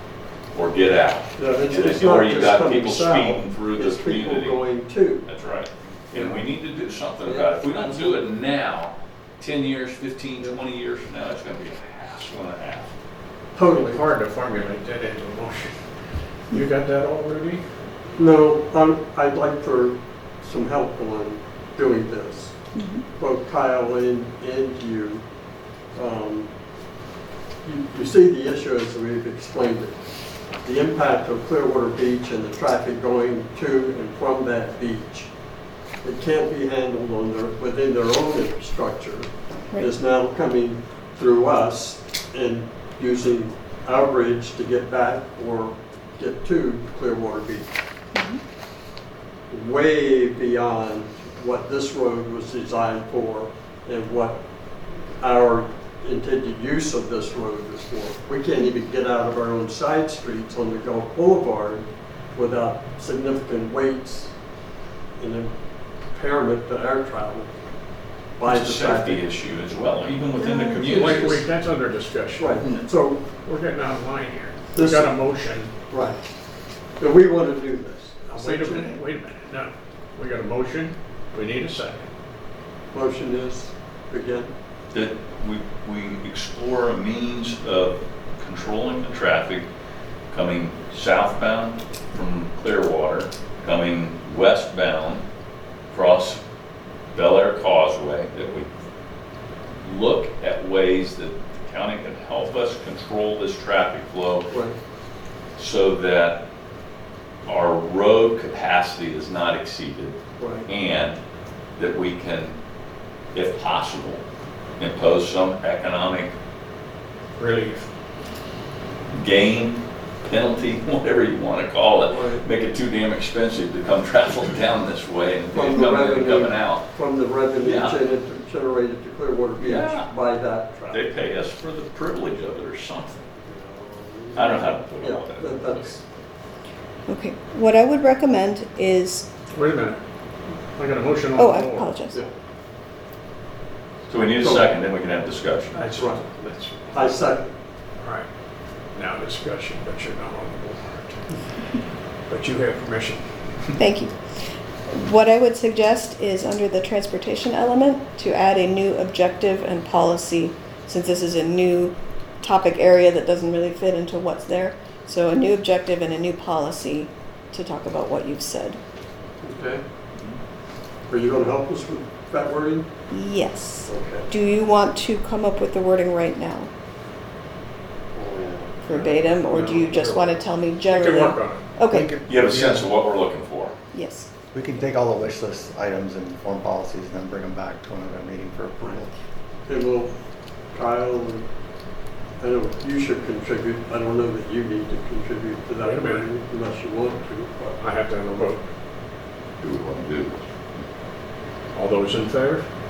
or get out. Yeah, it's, And it's or not you just got coming people speeding south, through the it's people community. going too. That's right. And we need to do something about it. If we don't do it now, 10 years, 15, 20 years from now, it's going to be a hassle and a half. Totally. Hard to formulate that into a motion. You got that already? No, I'm, I'd like for some help on doing this, both Kyle and, and you. Um, You, you see the issue as we've explained it. The impact of Clearwater Beach and the traffic going to and from that beach. It can't be handled on their, within their own infrastructure. It's now coming through us and using our bridge to get back or get to Clearwater Beach way beyond what this road was designed for and what our intended use of this road was for. We can't even get out of our own side streets on the Gulf Boulevard without significant weights and impairment to our travel. by It's a the fact safety issue as well, even within the Wait, wait, community. that's under that- discussion. Right, so, We're getting out of line here. We This- got a motion. right. But we want to do this. Now, Wait a minute, wait a minute, no. We got a motion, we need a second. Motion is, again, That we, we explore a means of controlling the traffic coming southbound from Clearwater, coming westbound across Bel Air Causeway, that we look at ways that the county can help us control this traffic flow right, so that our road capacity is not exceeded right, and that we can, if possible, impose some economic Relief. gain, penalty, whatever you want to call it. Right. Make it too damn expensive to come traveling down this way and From coming the in and revenue. coming out. from the revenue Yeah. gener- generated to Clearwater Yeah. Beach by that They traffic. pay us for the privilege of it or something. I don't know how to put it Yeah, all that. that- that's, Okay, what I would recommend is, Wait a minute. I got a motion on the oh, floor. I apologize. yeah, So we need a second, then we can have discussion. That's right, that's, I second, all right. Now discussion, but you're not on the board. But you have permission. Thank you. What I would suggest is under the transportation element to add a new objective and policy, since this is a new topic area that doesn't really fit into what's there. So a new objective and a new policy to talk about what you've said. okay. Are you gonna help us with that wording? Yes. Okay. Do you want to come up with the wording right now verbatim, or do you just want to tell me You can generally? work on it. We Okay, could- You have a sense of what we're looking for. yes. We can take all the wish list items and form policies and then bring them back to another meeting for approval. And will Kyle, and- I know you should contribute, I don't know that you need to contribute to Wait a that minute. wording unless you want to, but I have to have a vote. Do we want to do? All those in favor?